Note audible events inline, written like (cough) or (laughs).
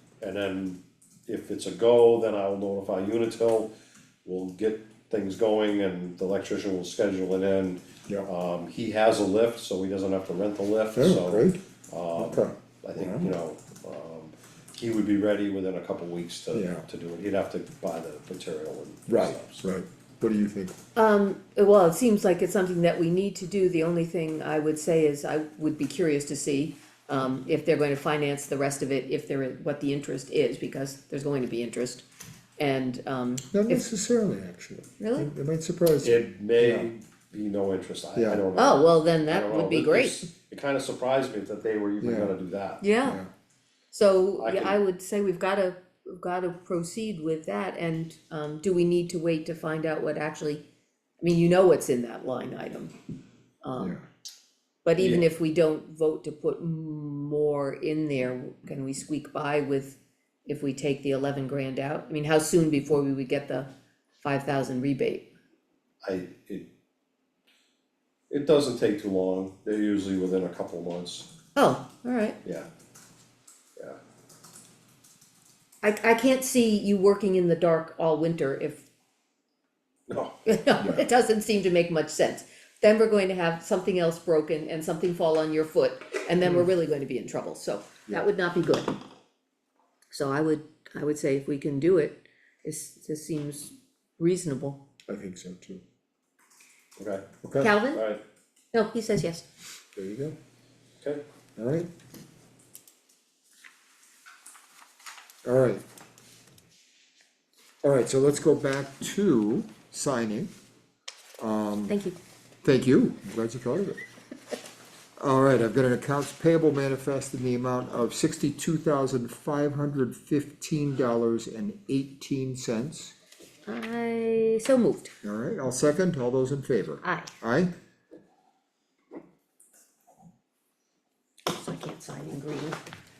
And then if it's a go, then I'll notify Unitil, we'll get things going and the electrician will schedule it in. yeah, Um, he has a lift, so he doesn't have to rent the lift, oh, so, great, um, okay, I think, you know, um, he would be ready within a couple weeks to, Yeah. to do it, he'd have to buy the material and right, stuff, so. right, what do you think? um, well, it seems like it's something that we need to do, the only thing I would say is I would be curious to see. Um, if they're going to finance the rest of it, if there, what the interest is, because there's going to be interest. And, um, Not if, necessarily, actually. Really? It it might surprise you. It may Yeah. be no interest, I, I Yeah. don't know. oh, well, then I that don't know, would be but great, it's- It kinda surprised me that they were even Yeah. gonna do that. yeah. So, I yeah, can- I would say we've gotta, we've gotta proceed with that, and, um, do we need to wait to find out what actually, I mean, you know what's in that line item. Yeah, Um, but even if we don't vote to put more in there, can we squeak by with, if we take the eleven grand out? I mean, how soon before we would get the five thousand rebate? I, it, it doesn't take too long, they're usually within a couple months, Oh, alright, yeah. Yeah, I, I can't see you working in the dark all winter if no, No, (laughs) it doesn't seem to make much sense. Then we're going to have something else broken and something fall on your foot, and then we're really going to be in trouble, so that would not be good. So I would, I would say if we can do it, this, this seems reasonable. I think so too. okay, Okay, Calvin? alright, No, he says yes. there you go, okay. alright. Alright. Alright, so let's go back to signing. Thank you. Thank you, I'm glad you (laughs) thought of it. Alright, I've got an accounts payable manifest in the amount of sixty-two thousand five hundred fifteen dollars and eighteen cents. I, so moved. Alright, I'll second, all those in favor? Aye. Aye? So I can't sign in green.